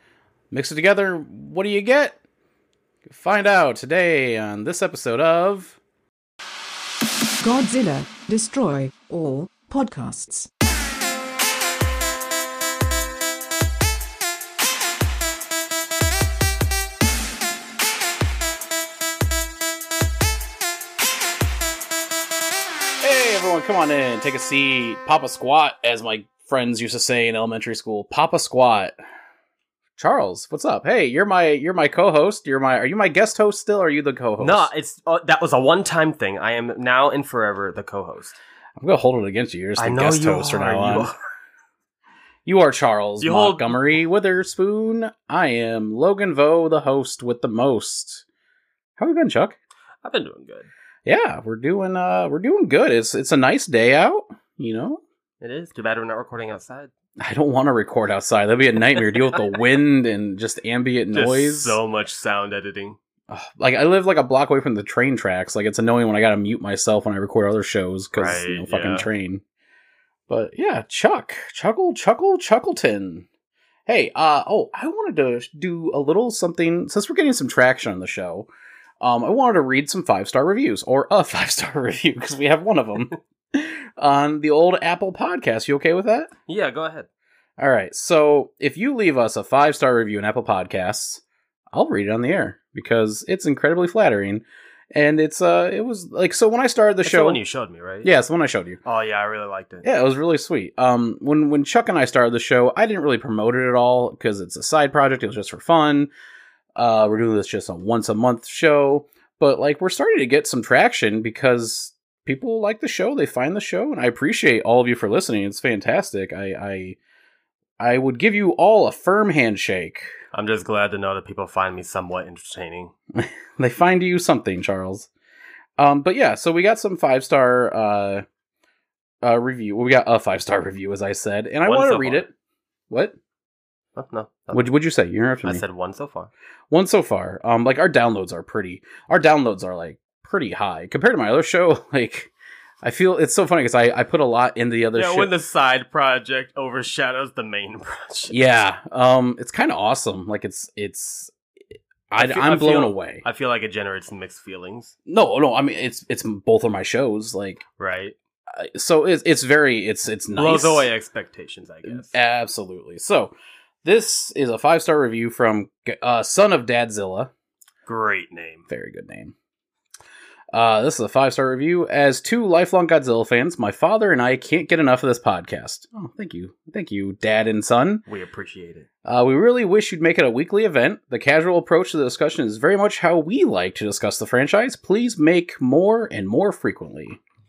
Mix it together, what do you get? Find out today on this episode of. Godzilla, Destroy All Podcasts. Hey, everyone, come on in, take a seat. Papa squat, as my friends used to say in elementary school. Papa squat. Charles, what's up? Hey, you're my you're my co-host. You're my are you my guest host still? Or are you the co-host? No, it's uh, that was a one-time thing. I am now and forever the co-host. I'm gonna hold it against you. You're just I the know guest you host are. from now you on. are. You are Charles You hold- Montgomery Witherspoon. I am Logan Vo, the host with the most. How we been, Chuck? I've been doing good. Yeah, we're doing uh we're doing good. It's it's a nice day out, you know. It is too bad we're not recording outside. I don't want to record outside. That'd be a nightmare. Deal with the wind and just ambient Just noise. so much sound editing. Ugh, like I live like a block away from the train tracks. Like it's annoying when I gotta mute myself when I record other shows because you know, Right, fucking yeah. train. But yeah, Chuck, Chuckle, Chuckle, Chuckleton. Hey, uh oh, I wanted to do a little something since we're getting some traction on the show. Um, I wanted to read some five star reviews or a five star review because we have one of them on the old Apple podcast. You okay with that? Yeah, go ahead. All right. So if you leave us a five star review in Apple Podcasts, I'll read it on the air because it's incredibly flattering. And it's uh, it was like so when I started the It's show. the one you showed me, right? yeah, it's the one I showed you. Oh yeah, I really liked it. Yeah, it was really sweet. Um, when when Chuck and I started the show, I didn't really promote it at all because it's a side project. It was just for fun. Uh, we're doing this just a once a month show, but like we're starting to get some traction because people like the show. They find the show, and I appreciate all of you for listening. It's fantastic. I I, I would give you all a firm handshake. I'm just glad to know that people find me somewhat entertaining. they find you something, Charles. Um, but yeah, so we got some five star uh, uh review. Well, we got a five star review, as I said, and I One want to so read far. it. What? Oh, no, no. Would would you say? You interrupted I me. said one so far. One so far. Um, like our downloads are pretty. Our downloads are like pretty high compared to my other show. Like, I feel it's so funny because I I put a lot into the other. yeah, show. when the side project overshadows the main project. yeah. Um, it's kind of awesome. Like it's it's. I, I feel- I'm I blown feel- away. I feel like it generates mixed feelings, no, no. I mean, it's it's both of my shows. Like, right? I- so it's it's very it's it's nice. Blows away expectations, I guess. Absolutely. So, this is a five star review from uh, Son of Dadzilla. Great name. Very good name. Uh, this is a five star review. As two lifelong Godzilla fans, my father and I can't get enough of this podcast. Oh, thank you. Thank you, dad and son. We appreciate it. Uh, we really wish you'd make it a weekly event. The casual approach to the discussion is very much how we like to discuss the franchise. Please make more and more frequently.